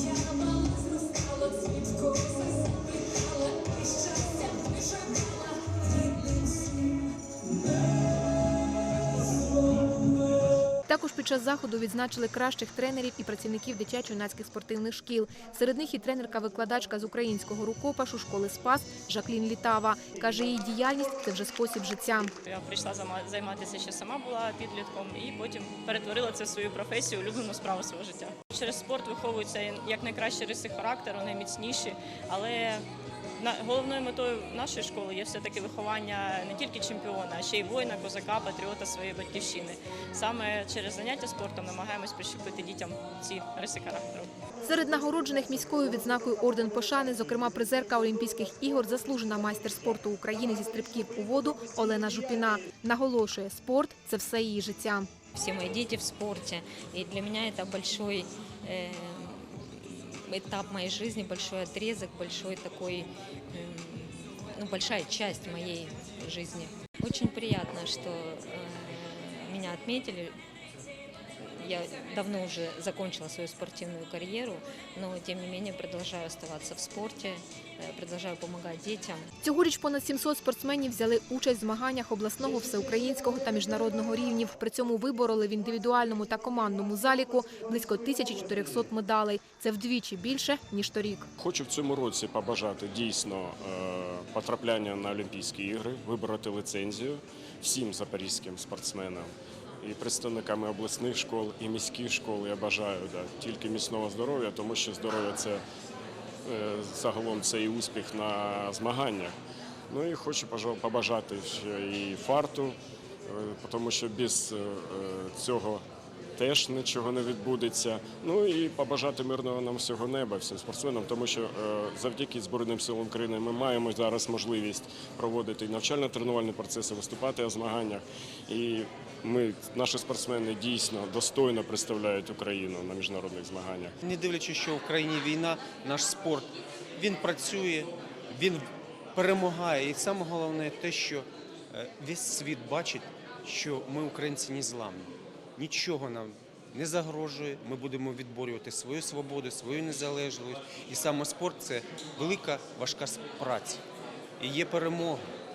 Також під час заходу відзначили кращих тренерів і працівників дитячо-юнацьких спортивних шкіл. Серед них і тренерка-викладачка з українського рукопашу школи Спас Жаклін Літава. Каже, її діяльність це вже спосіб життя. Я прийшла займатися ще сама була підлітком і потім перетворила це в свою професію, улюблену справу свого життя. Через спорт виховуються як найкращі риси характеру, найміцніші, але головною метою нашої школи є все-таки виховання не тільки чемпіона, а ще й воїна, козака, патріота своєї батьківщини. Саме через заняття спортом намагаємось прищепити дітям ці риси характеру. Серед нагороджених міською відзнакою орден Пошани, зокрема призерка Олімпійських ігор, заслужена майстер спорту України зі стрибків у воду Олена Жупіна. Наголошує, спорт це все її життя. Всі мої діти в спорті, і для мене це великий е, етап моєї життя, великий отрізок, великий такий, е, ну, велика часть моєї жизни. Очень приятно, что э, е, меня отметили я давно уже закончила свою спортивную карьеру, но тем не менее продолжаю оставаться в спорте, э, продолжаю помогать детям. Цьогоріч понад 700 спортсменів взяли участь в змаганнях обласного, всеукраїнського та міжнародного рівнів. При цьому вибороли в індивідуальному та командному заліку близько 1400 медалей. Це вдвічі більше ніж торік. Хочу в цьому році побажати дійсно е, потрапляння на Олімпійські ігри, вибороти лицензію всім запорізьким спортсменам і представниками обласних школ і міських школ. Я бажаю да, тільки міцного здоров'я, тому що здоров'я це е, загалом це і успіх на змаганнях. Ну і хочу побажати і фарту, е, тому що без е, цього теж нічого не відбудеться. Ну і побажати мирного нам всього неба всім спортсменам, тому що завдяки Збройним силам України ми маємо зараз можливість проводити навчально-тренувальні процеси, виступати на змаганнях. І ми, наші спортсмени, дійсно достойно представляють Україну на міжнародних змаганнях. Не дивлячись, що в країні війна, наш спорт він працює, він перемагає. І саме головне те, що е, весь світ бачить, що ми, українці, не зламні. Нічого нам не загрожує. Ми будемо відборювати свою свободу, свою незалежність. І саме спорт це велика важка праця. І є перемога.